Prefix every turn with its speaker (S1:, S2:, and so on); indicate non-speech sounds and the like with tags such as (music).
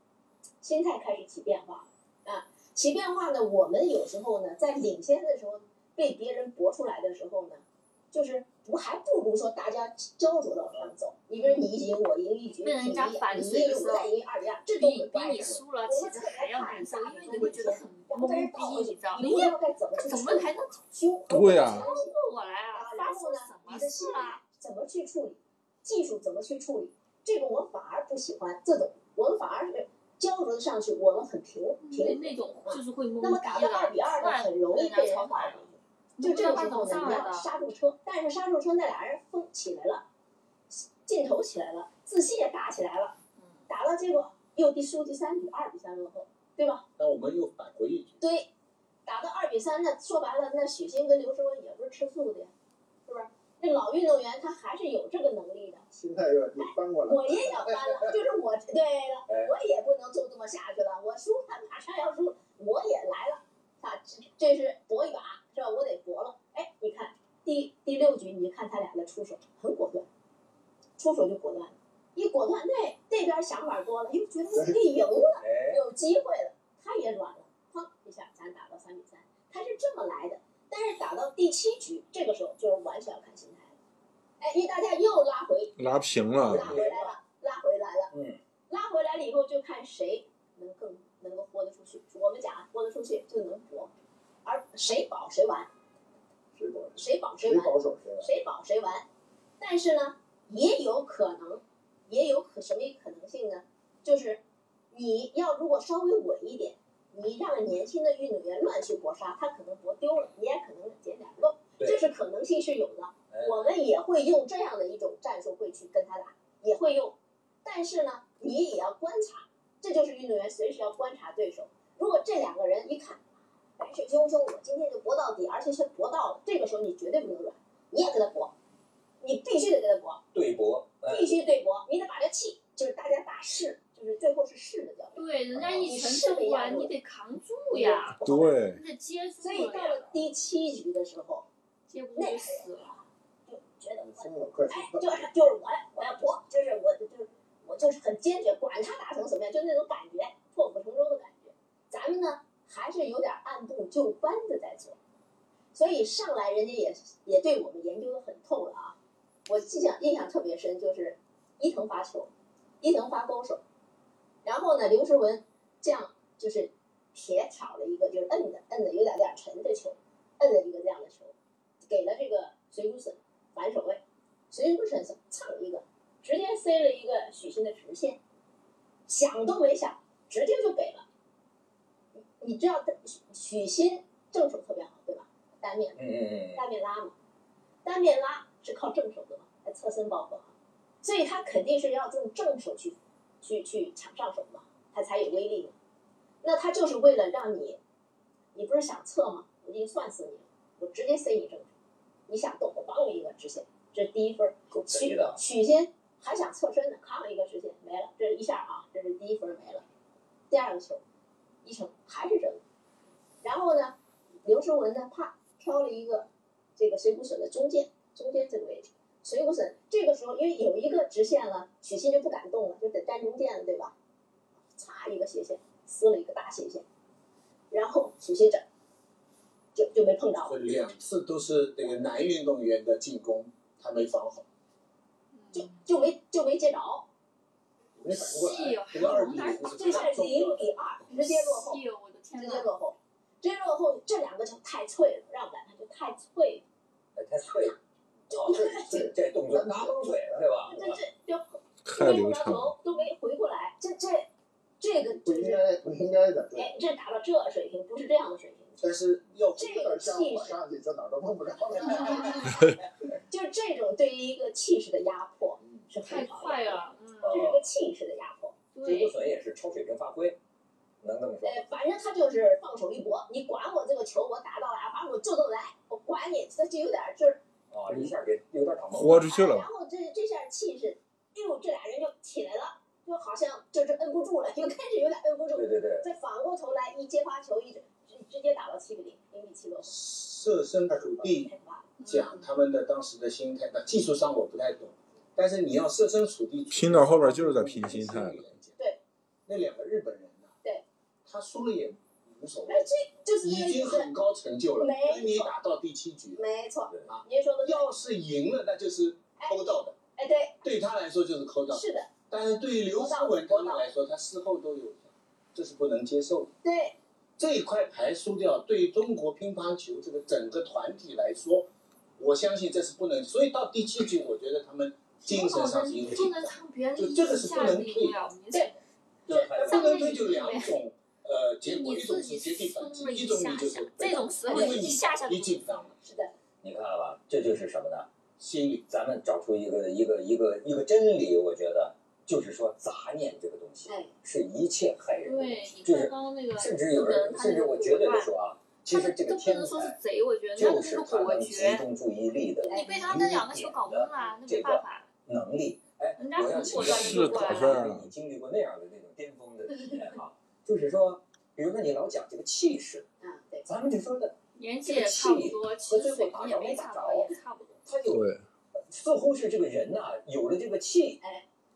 S1: 心态开始起变化了啊，起变化呢，我们有时候呢，在领先的时候被别人搏出来的时候呢，就是不还不如说大家焦灼的往上走，你比如你一赢我赢一局，
S2: 被人家
S1: 你赢
S2: 反
S1: 你
S2: 水
S1: 赢
S2: 的
S1: 我
S2: 时候
S1: 再赢二比二，这
S2: 比
S1: 都很
S2: 比你
S1: 的
S2: 输了，其实还要难受，因为你会觉得很懵逼，你知道吗？
S1: 不知道该怎么去
S2: 怎么还能
S1: 修？
S3: 对呀
S2: 超过我来啊？
S1: 然
S2: 发
S1: 后
S2: 生
S1: 呢
S2: 什，么
S1: 你的心
S2: 事
S1: 态
S2: 啊？
S1: 怎么去处理，技术怎么去处理，这个我反而不喜欢这种，我们反而是焦灼的上去，我们很平
S2: 那
S1: 平。
S2: 那种就是会懵
S1: 嗯那么打
S2: 逼
S1: 到二
S2: 了，
S1: 比二呢，很容易
S2: 人家
S1: 被人
S2: 超
S1: 打
S2: 反了。
S1: 就这个时
S2: 怎
S1: 候
S2: 么上
S1: 呢，你
S2: 来
S1: 要
S2: 的？
S1: 刹住车，但是刹住车那俩人疯起来了，劲头起来了，自信也打起来了，
S2: 嗯
S1: 打到结果又第输第三局二比三落后，对吧？
S4: 那我们又返回一局，
S1: 对，打到二比三，那说白了，那许昕跟刘诗雯也不是吃素的呀，是不是？那老运动员他还是有这个能力的，
S5: 心态又又翻过来了。哎
S1: 我也要翻了，就是我对了，我也不能就这么下去了，我输他马上要输，我也来了，啊，这这是搏一把，是吧？我得搏了。哎，你看第第六局，你看他俩的出手很果断，出手就果断，一果断，那那边想法多了，又哎觉得我可以赢了。
S5: (laughs)
S6: 哎，
S1: 有机会了，他也软了，砰一下，咱打到三比三，他是这么来的。但是打到第七局，这个时候就是完全要看心态了。哎，因为大家又拉回，
S3: 拉平
S1: 拉
S3: 了，
S1: 回来了，拉回来了，
S6: 嗯，
S1: 拉回来了以后就看谁能更能够豁得出去。我们讲豁得出去就能搏，而谁保谁完，
S5: 谁保谁
S1: 谁保谁
S5: 谁
S1: 完，
S5: 保守谁吧？
S1: 谁保谁完。但是呢，也有可能，也有可什么可能性呢？就是你要如果稍微稳一点，你让年轻的运动员乱去搏杀，他可能搏丢了，你也可能捡点漏，
S6: 对
S1: 这是可能性是有的。我们也会用这样的一种战术会去跟他打，也会用，但是呢，你也要观察，这就是运动员随时要观察对手。如果这两个人一看哎来势汹汹，我今天就搏到底，而且是搏到了，这个时候你绝对不能软，你也跟他搏，你必须得跟他搏，
S6: 对搏，哎
S1: 必须对搏，你得把这气，就是大家打势，就是最后是势的交流。
S2: 对，人家一拳揍过来，你得扛住呀，
S3: 对，
S2: 你得接住
S1: 所以到
S2: 呀
S1: 了，第七局的时候，
S2: 接不住就死了。
S1: 就觉得我
S5: 心有客气
S1: 哎，，就是就是我我要搏，就是我就是我就是很坚决，管他打成什么样，就那种感觉，破釜沉舟的感觉。咱们呢还是有点按部就班的在做，所以上来人家也也对我们研究的很透了啊。我印象印象特别深，就是伊藤发球，伊藤发勾手，然后呢刘诗雯这样就是铁挑了一个，就是摁的摁的有点有点沉的球，摁了一个这样的球，给了这个水谷隼反手位。谁不神蹭一个，直接塞了一个许昕的直线，想都没想，直接就给了。你你知道他许许昕正手特别好，对吧？单面
S6: 嗯嗯嗯
S1: 单面拉嘛，单面拉是靠正手的嘛，来侧身包裹，所以他肯定是要用正手去去去抢上手嘛，他才有威力嘛。那他就是为了让你，你不是想侧吗？我已经算死你了，我直接塞你正手，你想动我帮你一个直线，这是第一分儿。
S6: 够
S1: 许
S6: 贼的，
S1: 许昕还想侧身呢，咔一个直线没了，这一下啊，这是第一分没了。第二个球，一成还是扔。然后呢，刘诗雯呢，啪挑了一个这个水谷隼的中间，中间这个位置。水谷隼这个时候因为有一个直线了，许昕就不敢动了，就得站中间了，对吧？擦一个斜线，撕了一个大斜线，然后许昕整，就就没碰着，
S4: 会两次都是那个男运动员的进攻，他没防好，
S1: 就就没就没接着。
S2: 嗯
S5: 没反应过来。
S2: 戏哦，
S4: 这个二
S2: 往
S4: 比
S2: 哪儿
S4: 零
S2: 打
S4: 是
S1: 这
S4: 非
S1: 是
S4: 常重要
S1: 零
S4: 的。
S1: 比二，直接落后。
S2: 戏哦，我的天
S1: 直
S2: 呐
S1: 接！落后，直接落后，这两个就太脆了，让我感觉就太脆了，
S6: 哎太脆了，哦
S1: 就
S6: 这这动 (laughs) 作拿冷嘴对吧？啊
S1: 这这就
S3: 太
S1: 没碰
S3: 流
S1: 着
S3: 畅了，
S1: 头，都没回过来，这这这个
S5: 不
S1: 就
S5: 应
S1: 是，
S5: 该不应该的，对，
S1: 哎，这打到这水平不是这样的水平，
S4: 但是要
S1: 这
S5: 有
S1: 个
S5: 点像
S1: 气
S5: 我
S1: 势，
S5: 上去就哪儿都碰不着。
S1: 就是这种对于一个气势的压迫是
S2: 太
S1: 很讨
S2: 快
S1: 厌的。
S2: 了，嗯，
S1: 这是个个气势的压迫。
S6: 金
S2: 对
S6: 无，损也是超水平发挥，能这么说。
S1: 呃，反正他就是放手一搏，你管我这个球我打到了啊，反正我就能来，我管你，他就有点就是哎
S6: 啊，一下给有点打懵
S3: 豁
S6: 了。
S3: 出去
S1: 然
S3: 了，
S1: 后这这下气势，哎呦，这俩人就起来了，就好像就是摁不住了，又开始有点摁不住
S6: 对。对对，
S1: 再反过头来一接发球，一直直直接打到七比零，零比七落后，
S4: 设身处地
S1: 太棒了！
S2: 嗯
S4: 讲他们的当时的心态，那技术上我不太懂，但是你要设身处地
S3: 拼到后边就是在拼心态了。
S1: 对，
S4: 那两个日本人呢？
S1: 对，
S4: 他输了也无所谓
S1: 哎，，这就是
S4: 已
S1: 那个意
S4: 经
S1: 思，
S4: 很高成就了，
S1: 没错
S4: 因为你打到第七局，
S1: 没错
S6: 对，
S1: 您说的对，
S4: 要是赢了那就是偷到的，
S1: 哎，对，
S4: 对他来说就是抠到的，
S1: 是的，
S4: 但是对于刘诗雯他们来说，他事后都有，这是不能接受的。
S1: 对，
S4: 这一块牌输掉，对中国乒乓球这个整个团体来说，我相信这是不能。所以到第七局，我觉得他们精神上是一个
S2: 哦不
S4: 紧
S2: 能
S4: 张，
S2: 从别人的
S4: 就
S2: 意
S4: 这个
S2: 识
S4: 是不
S2: 下
S4: 能
S2: 定
S4: 退
S2: 义啊，我们
S1: 对
S4: 对，那不能推就两种呃结
S2: 你
S4: 果，一
S2: 自
S4: 种
S2: 己
S4: 是绝地反击
S2: 松，了
S4: 一
S2: 一
S4: 种
S2: 下
S4: 你就是
S2: 下，这种时候
S4: 因为
S2: 一
S4: 你
S2: 下下就
S4: 你紧张了，
S1: 是的，
S6: 你看吧，这就是什么呢？
S4: 心里
S6: 咱们找出一个一个一个一个真理，我觉得就是说杂念这个东西
S1: 哎，
S6: 是一切害人的东
S2: 对
S6: 西，
S2: 你
S6: 就
S2: 刚
S6: 是
S2: 刚那个
S6: 甚至有人，
S2: 他
S6: 甚
S2: 那
S6: 至
S2: 个
S6: 我
S2: 古
S6: 绝对的
S2: 怪，
S6: 说啊，其
S2: 他
S6: 实
S2: 们
S6: 这
S2: 都
S6: 个
S2: 不
S6: 天
S2: 能说是
S6: 才
S2: 贼，我觉得那
S6: 就
S2: 个
S6: 是
S2: 是
S6: 他
S2: 果
S6: 能集
S2: 决，
S6: 中注意力的
S2: 你被他那两个球搞崩了，那没办法。
S6: 能力。哎，
S2: 人家
S6: 我要
S2: 很
S6: 请
S2: 果
S6: 教
S2: 断就
S3: 是
S6: 你，
S2: 过来
S3: 打
S2: 了
S3: 分。儿啊
S6: 你经历过那样的那种巅峰的体验啊，就是说，比如说你老讲这个气势，
S1: 嗯，对，
S6: 咱们就说的，
S2: 年纪也差不多，其实水平也没差多，也差不多。
S6: 他有
S3: 对，
S6: 似乎是这个人呐、有了这个气
S1: 哎，